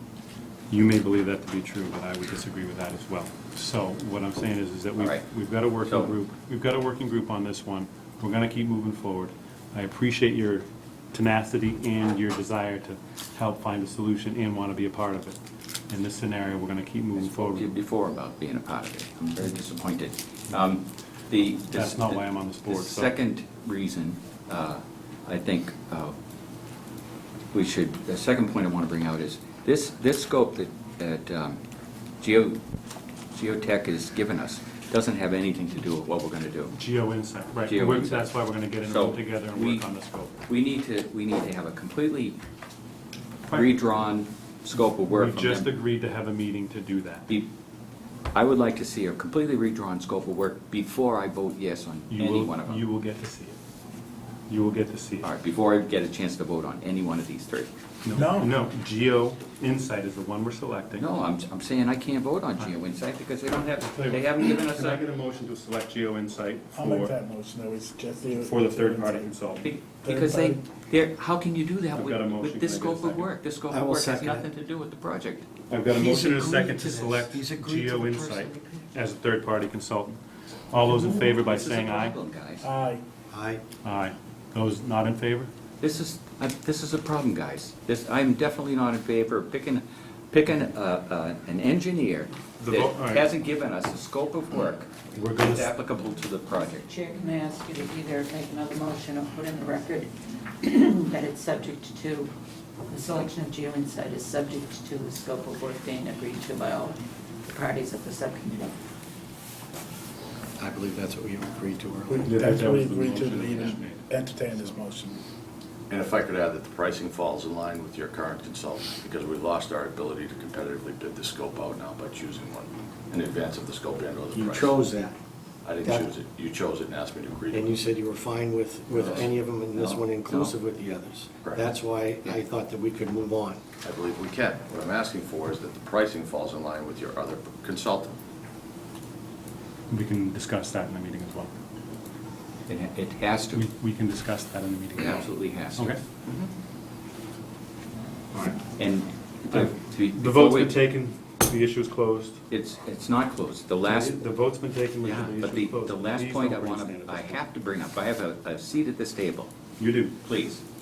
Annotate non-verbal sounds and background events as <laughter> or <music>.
You may believe that to be true, but I would disagree with that as well. So what I'm saying is, is that we've, All right. we've got a working So- group, we've got a working group on this one. We're gonna keep moving forward. I appreciate your tenacity and your desire to help find a solution and want to be a part of it. In this scenario, we're gonna keep moving Told you forward. before about being a part of it. I'm very disappointed. Um, The. the- That's not why I'm on this board, The so- second reason, uh, I think, uh, we should, the second point I want to bring out is, this, this scope that, that um, Geo, Geotech has given us doesn't have anything to do with what we're going to do. Geo insight, right. Geo We're- Insight. That's why we're gonna get in a So room together and we- work on this scope. We need to, we need to have a completely Fine. redrawn scope of work We from them. just agreed to have a meeting to do that. be, I would like to see a completely redrawn scope of work before I vote yes on You any will- one of You them. will get to see it. You will get to see it. All right, before I get a chance to vote on any one of these three. No. No, Geo Insight is the one we're selecting. No, I'm, I'm saying I can't vote on Geo Insight because they don't Tell you have, what, they haven't given us Can I get a. a motion to select Geo Insight I'll make for, that motion, that was just the. for the third-party consultant? be- Because they, they're, how can you do that I've with, got a motion. with this Can I get a scope of second? work? This scope I of will work has second it. nothing to do with the project. I've got a He's motion and a agreed second to to this. select He's agreed to Geo the Insight person. as a third-party consultant. All those in favor by This is a saying aye? problem, Guys, Aye. Aye. Aye. Those not in favor? this is, I- this is a problem, guys. This, I'm definitely not in favor of picking, picking, uh, uh, an engineer The that vo- all right. hasn't given us a scope of work We're It's gonna, applicable to the project. Chair, can I ask you to either make another motion or put in the record <clears throat> that it's subject to, the selection of GeoInsight is subject to the scope of work being agreed to by all parties of the subcommittee? I believe that's what we agreed to We- earlier. Yeah, that- That's that what we was the agreed to, motion that we was didn't entertain this motion. And if I could add that the pricing falls in line with your current consultant, because we lost our ability to competitively bid the scope out now by choosing one in advance of the scope and or the You price. chose that, I that- didn't choose it. You chose it and asked me to agree to it. and you said you were fine with, with any of them, and this No, one no. inclusive with the others. Correct. That's why I thought that we could move on. I believe we can. What I'm asking for is that the pricing falls in line with your other consultant. we can discuss that in the meeting as well. It, ha- it has to, We, it we can discuss that in the meeting. as well. absolutely has to. Okay. And the. The vote's been taken, the issue's closed. It's, it's not closed. The last, The vote's been taken, Richard, yeah, the but the, issue's closed. the last Please point I don't raise want your to, I hand. have to bring up, I have a, a seat at this table, You do. please,